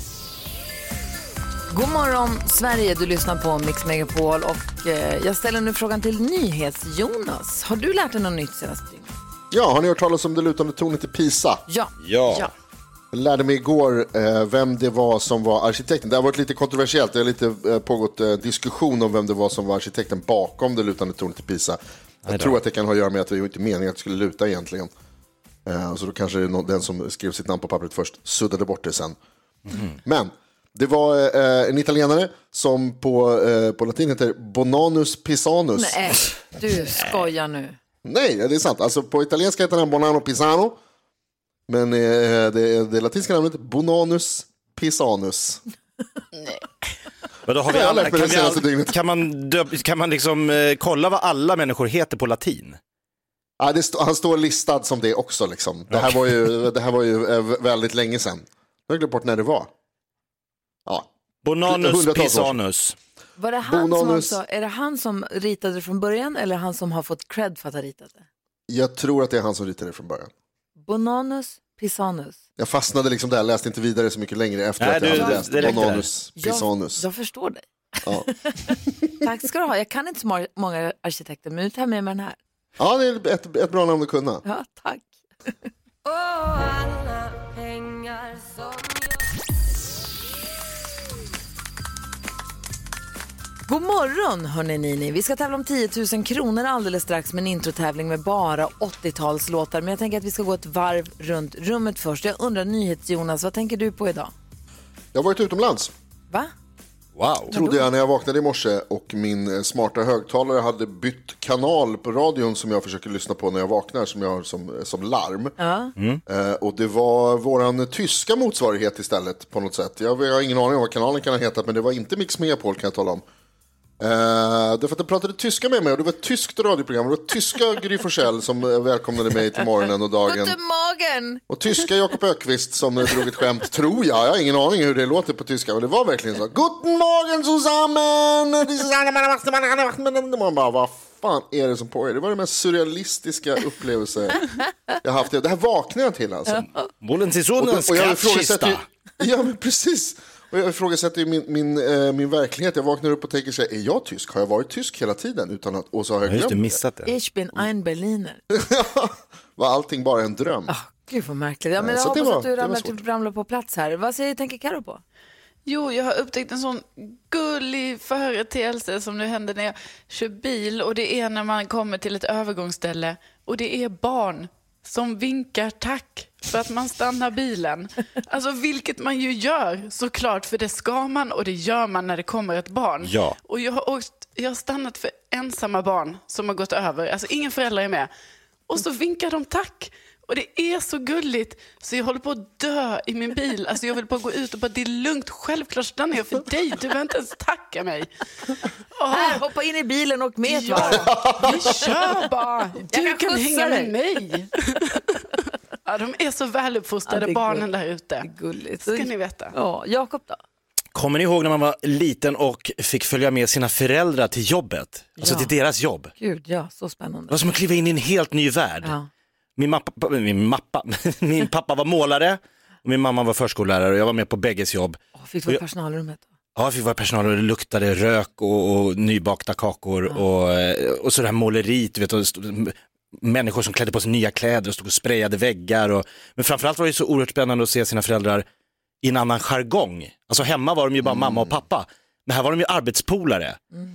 God morgon Sverige, du lyssnar på Mix Megapol och eh, jag ställer nu frågan till NyhetsJonas. Har du lärt dig något nytt senast? Ja, har ni hört talas om det lutande tornet i Pisa? Ja. Ja. Jag lärde mig igår eh, vem det var som var arkitekten. Det har varit lite kontroversiellt. Det har lite eh, pågått eh, diskussion om vem det var som var arkitekten bakom det lutande tornet i Pisa. Jag tror att det kan ha att göra med att det var ju inte meningen att det skulle luta egentligen. Eh, så då kanske det är någon, den som skrev sitt namn på pappret först suddade bort det sen. Men det var eh, en italienare som på, eh, på latin heter Bonanus Pisanus. Nej, äh, du skojar nu. Nej, det är sant. Alltså, på italienska heter den Bonano Pisano. Men eh, det, det latinska namnet Bonanus Pisanus. Men då har vi Jag har alla, lärt mig kan, det vi all- senaste dygnet. kan man, döp, kan man liksom, eh, kolla vad alla människor heter på latin? Ah, det st- han står listad som det också. Liksom. Det, här var ju, det här var ju eh, vä- väldigt länge sedan. Jag har glömt bort när det var. Ja. Bonanus Hundratals år. pisanus. Var det han som Bonanus. alltså, är det han som ritade från början eller han som har fått cred för att ha ritat det? Jag tror att det är han som ritade från början. Bonanus Pisanus. Jag fastnade liksom där, läste inte vidare så mycket längre efter Nej, att jag du- hade det- läst det räckte där. Bonanus Pisanus. Jag, jag förstår dig. Ja. Tack ska du ha. Jag kan inte så mar- många arkitekter, men nu tar jag med mig den här. ja, det är ett, ett bra namn att kunna. Ja, tack. God morgon hörni Nini. Vi ska tävla om 10 000 kronor alldeles strax med en introtävling med bara 80-talslåtar. Men jag tänker att vi ska gå ett varv runt rummet först. Jag undrar NyhetsJonas, vad tänker du på idag? Jag har varit utomlands. Va? Wow. trodde jag när jag vaknade i morse och min eh, smarta högtalare hade bytt kanal på radion som jag försöker lyssna på när jag vaknar som jag har som, eh, som larm. Eh, och det var våran tyska motsvarighet istället på något sätt. Jag, jag har ingen aning om vad kanalen kan ha hetat men det var inte Mix Megapol kan jag tala om. Eh, därför att de pratade tyska med mig och det var ett tyskt radioprogram. Det var tyska Gry Forssell som eh, välkomnade mig till morgonen och dagen. Guten Morgen! Och tyska Jakob Ökvist som eh, drog ett skämt, tror jag. Jag har ingen aning hur det låter på tyska, men det var verkligen så. Guten Morgen zusammen! This is Anna Maria Wachsman, Anna Wachsman. Man bara, vad fan är det som pågår? Det var den mest surrealistiska upplevelse jag haft. Det här vaknade jag till alltså. Bullen Och, sisonens och jag ifrågasätter ju, krattkista. Ja, men precis. Och jag ifrågasätter ju min, min, eh, min verklighet. Jag vaknar upp och tänker så här, är jag tysk? Har jag varit tysk hela tiden? Utan att, och så har jag Ja, just det, glömt. missat det. Ich Mm. bin ein Berliner. Var allting bara en dröm? Ah, Gud vad märkligt. Ja, men Eh, jag så det hoppas var- att du det var ramlar, svårt. Ah! till, ramlar på plats här. Vad säger, tänker Karo på? Jo, jag har upptäckt en sån gullig företeelse som nu händer när jag kör bil och det är när man kommer till ett övergångsställe och det är barn som vinkar tack för att man stannar bilen. Alltså vilket man ju gör såklart, för det ska man och det gör man när det kommer ett barn. Ja. Och jag har, åkt, jag har stannat för ensamma barn som har gått över, alltså ingen förälder är med. Och så vinkar de tack. Och det är så gulligt så jag håller på att dö i min bil. Alltså jag vill bara gå ut och bara, det är lugnt, självklart stannar jag för dig, du behöver inte ens tacka mig. Åh, Här, hoppa in i bilen och med ett varv. ja, vi kör bara, du Jag kan kan skjutsa hänga dig. med mig. Ja, de är så Ja, väluppfostrade det är barnen gull- där ute. Gulligt. Ska ni veta. Ja, Jakob då? Kommer ni ihåg när man var liten och fick följa med sina föräldrar till jobbet? Alltså Ja. till deras jobb. Det Gud, ja, så var spännande. som att kliva in i en helt ny värld. Ja. Min, mappa, min, mappa, min pappa var målare och min mamma var förskollärare och jag var med på bägges jobb. Åh, Fick du vara i personalrummet? då? Ja, vi fick vara personal och det luktade rök och, och nybakta kakor och, eh, och så det här måleriet, du vet, och stod, m- människor som klädde på sig nya kläder och stod och sprayade väggar. Och, men framförallt var det ju så oerhört spännande att se sina föräldrar i en annan jargong. Alltså hemma var de ju bara mamma och pappa, men här var de ju arbetspolare.